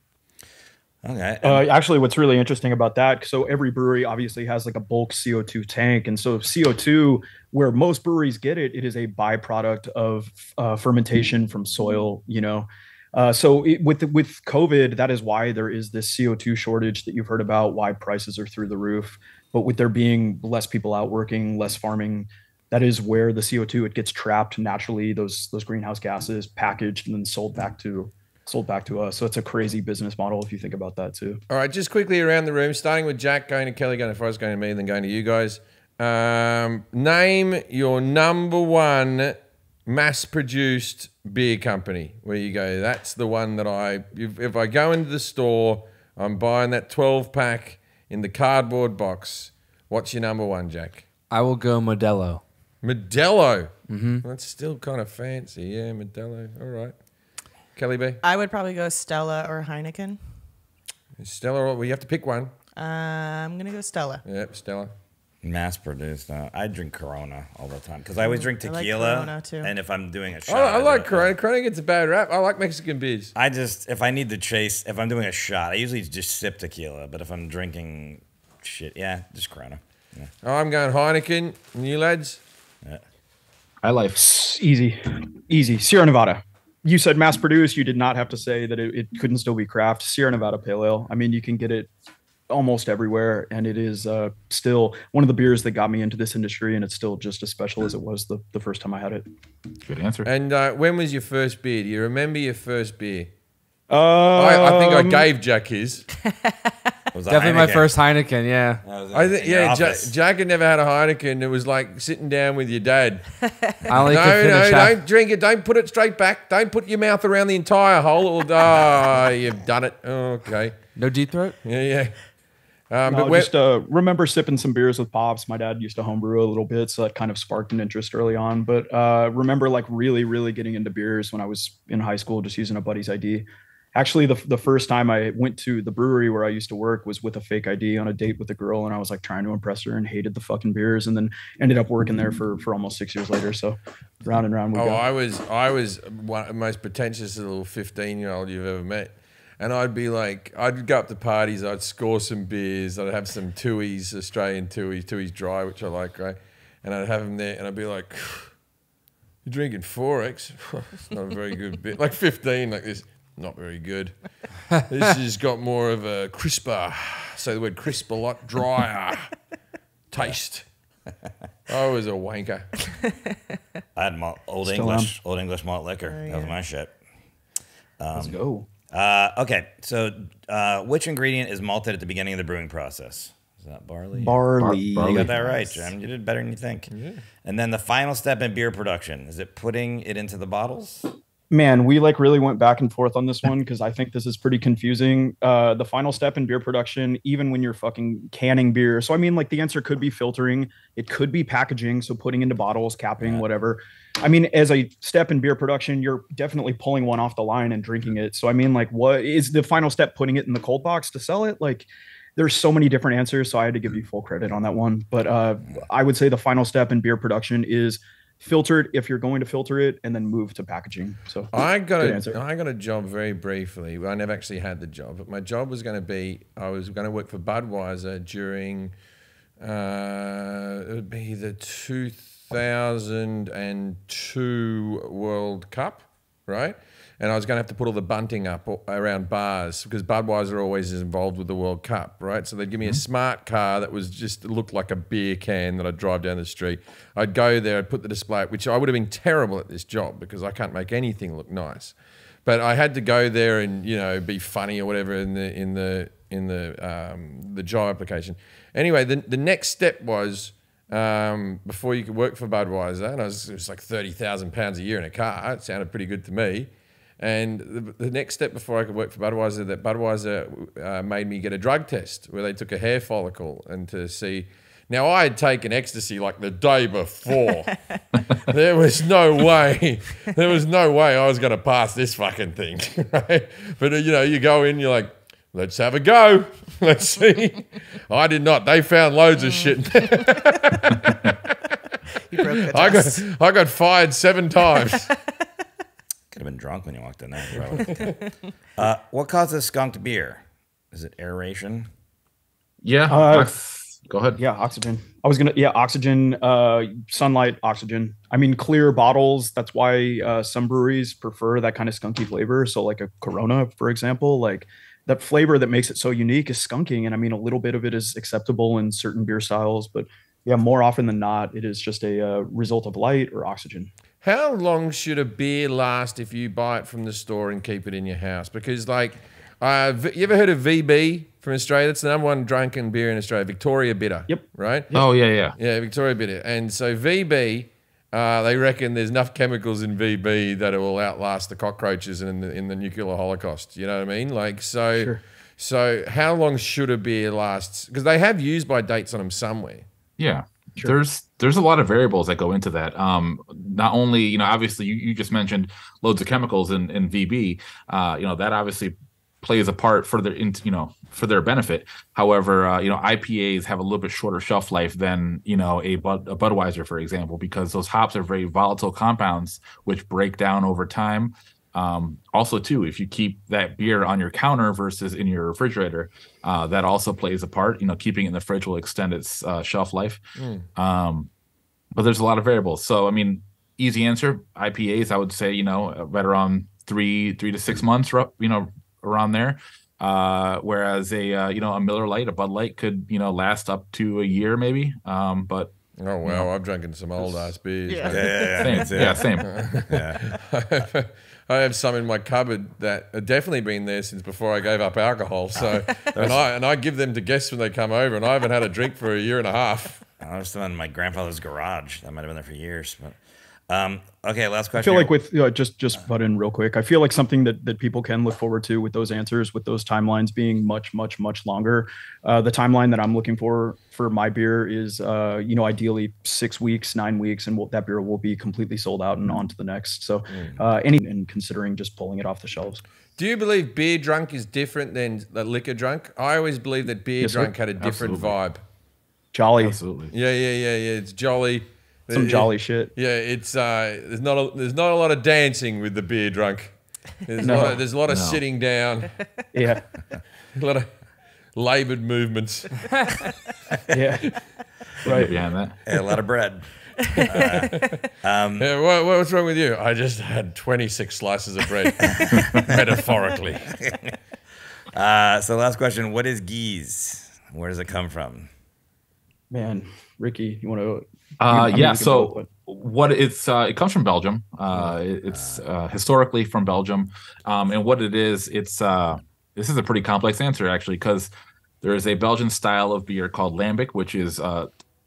Okay. Uh, actually, what's really interesting about that, so every brewery obviously has like a bulk CO2 tank, and so CO2, where most breweries get it, it is a byproduct of uh, fermentation from soil. You know, uh, so it, with with COVID, that is why there is this CO2 shortage that you've heard about. Why prices are through the roof, but with there being less people out working, less farming, that is where the CO2 it gets trapped naturally. Those those greenhouse gases packaged and then sold back to sold back to us. So it's a crazy business model if you think about that too. All right, just quickly around the room, starting with Jack, going to Kelly, going to Forrest, going to me, then going to you guys. Um, name your number one mass-produced beer company where you go. That's the one that I. If, if I go into the store, I'm buying that 12-pack in the cardboard box. What's your number one, Jack? I will go Modelo. Modelo. Mm-hmm. That's still kind of fancy. Yeah, Modelo. All right. Kelly B. I would probably go Stella or Heineken. Stella. Well, you have to pick one. Uh, I'm gonna go Stella. Yep, Stella. Mass produced. Uh, I drink Corona all the time because I always drink tequila. I like tequila. Corona, too. And if I'm doing a shot, I do like it- Corona. Corona gets a bad rap. I like Mexican beers. I just if I need to chase, if I'm doing a shot, I usually just sip tequila. But if I'm drinking shit, yeah, just Corona. Yeah. I'm going Heineken. And you lads? High life. It's easy, easy. Sierra Nevada. You said mass produced. You did not have to say that it, it couldn't still be craft. Sierra Nevada Pale Ale. I mean, you can get it almost everywhere, and it is uh, still one of the beers that got me into this industry, and it's still just as special as it was the, the first time I had it. Good answer. And uh, when was your first beer? Do you remember your first beer? Uh, I, I think I gave Jack his. It was a Definitely my first Heineken. Yeah. I think yeah, Ja- Jack had never had a Heineken. It was like sitting down with your dad. I only no, could no, finish half. don't drink it. Don't put it straight back. Don't put your mouth around the entire hole. It'll, oh, you've done it. Okay. No deep throat. Yeah, yeah. Um, No, but when, just uh, remember sipping some beers with pops. My dad used to homebrew a little bit, so that kind of sparked an interest early on. But uh, remember, like really, really getting into beers when I was in high school, just using a buddy's ID. Actually, the the first time I went to the brewery where I used to work was with a fake ID on a date with a girl, and I was like trying to impress her and hated the fucking beers, and then ended up working there for for almost six years later. So round and round we Oh, go. I was I was one of the most pretentious little fifteen year old you've ever met. And I'd be like, I'd go up to parties, I'd score some beers, I'd have some Tooheys, Australian Tooheys, Tooheys dry, which I like, right? And I'd have them there, and I'd be like, "You're drinking Forex? it's not a very good bit." Like fifteen, like this, not very good. This has got more of a crisper, say the word crisp a lot, drier taste. I was a wanker. I had malt, old Still English, old English malt liquor. Oh, That was my shit. Let's go. Uh, okay, so uh, which ingredient is malted at the beginning of the brewing process? Is that barley? Barley. Bar- You got that right, Jim. You did better than you think. And then the final step in beer production is it putting it into the bottles? Man we like really went back and forth on this one because i think this is pretty confusing. Uh the final step in beer production even when you're fucking canning beer so i mean like the answer could be filtering it could be packaging so putting into bottles capping whatever. I mean as a step in beer production you're definitely pulling one off the line and drinking it so i mean like what is the final step putting it in the cold box to sell it? Like there's so many different answers so i had to give you full credit on that one but uh i would say the final step in beer production is filtered if you're going to filter it and then move to packaging so I got a. I got a job very briefly. I never actually had the job, but my job was going to be I was going to work for Budweiser during uh, it would be the 2002 World Cup, right? And I was going to have to put all the bunting up around bars because Budweiser always is involved with the World Cup, right? So they'd give me a smart car that was just looked like a beer can that I'd drive down the street. I'd go there, I'd put the display, which I would have been terrible at this job because I can't make anything look nice. But I had to go there and you know be funny or whatever in the in the in the um, the job application. Anyway, the the next step was um, before you could work for Budweiser, and I was, it was like thirty thousand pounds a year in a car. It sounded pretty good to me. And the, the next step before I could work for Budweiser, that Budweiser uh, made me get a drug test where they took a hair follicle and to see. Now I had taken ecstasy like the day before. there was no way, there was no way I was going to pass this fucking thing. Right? But you know, you go in, you're like, let's have a go, let's see. I did not. They found loads of shit. You broke I got. I got fired seven times. Could have been drunk when you walked in there. uh, what causes skunked beer? Is it aeration? Yeah. Uh, Max, go ahead. Yeah, oxygen. I was gonna yeah, oxygen, uh, sunlight, oxygen. I mean, clear bottles. That's why uh, some breweries prefer that kind of skunky flavor. So, like a Corona, for example, like that flavor that makes it so unique is skunking, and I mean, a little bit of it is acceptable in certain beer styles, but yeah, more often than not, it is just a uh, result of light or oxygen. How long should a beer last if you buy it from the store and keep it in your house? Because, like, uh, v- you ever heard of VB from Australia? That's the number one drunken beer in Australia, Victoria Bitter. Yep. Right? Oh yeah, yeah. Yeah, Victoria Bitter. And so VB, uh, they reckon there's enough chemicals in VB that it will outlast the cockroaches in the, in the nuclear holocaust. You know what I mean? Like, so, Sure. so how long should a beer last? Because they have used by dates on them somewhere. Yeah. There's there's a lot of variables that go into that. Um, not only you know obviously you, you just mentioned loads of chemicals in in VB. Uh, you know that obviously plays a part for their in, you know for their benefit. However, uh, you know IPAs have a little bit shorter shelf life than you know a, Bud, a Budweiser for example because those hops are very volatile compounds which break down over time. Um, also, too, if you keep that beer on your counter versus in your refrigerator, uh, that also plays a part. You know, keeping it in the fridge will extend its uh, shelf life. Um, but there's a lot of variables. So I mean, easy answer: IPAs. I would say you know right around three three to six months, you know, around there. Uh, whereas a uh, you know a Miller Lite, a Bud Light could you know last up to a year maybe. Um, but Oh wow, I've drinking some old ass beers. Yeah. mate. Yeah, yeah, same, yeah. yeah, same. I have some in my cupboard that have definitely been there since before I gave up alcohol. So, and I and I give them to guests when they come over, and I haven't had a drink for a year and a half. I was still in my grandfather's garage. That might have been there for years. But um, okay, last question. I feel like with uh, just just butt in real quick. I feel like something that that people can look forward to with those answers, with those timelines being much much much longer. Uh, the timeline that I'm looking for for my beer is, uh, you know, ideally six weeks, nine weeks, and we'll, that beer will be completely sold out and on to the next. So, uh, any and considering just pulling it off the shelves. Do you believe beer drunk is different than the liquor drunk? I always believe that beer Yes, sir. drunk had a different Absolutely. vibe. Jolly, Absolutely. Yeah, yeah, yeah, yeah. It's jolly. Some It- jolly shit. Yeah, it's uh, there's not a, there's not a lot of dancing with the beer drunk. There's, No. a, lot of, there's a lot of No. sitting down, Yeah, a lot of laboured movements. yeah, right. Behind that. Yeah, a lot of bread. Yeah, what, what's wrong with you? I just had 26 slices of bread, metaphorically. Uh, so last question: What is gueuze? Where does it come from? Man, Ricky, you want to? Uh, yeah. So what it's uh, it comes from Belgium. Uh, it's uh, historically from Belgium, um, and what it is, it's uh, this is a pretty complex answer actually because there is a Belgian style of beer called lambic, which is uh,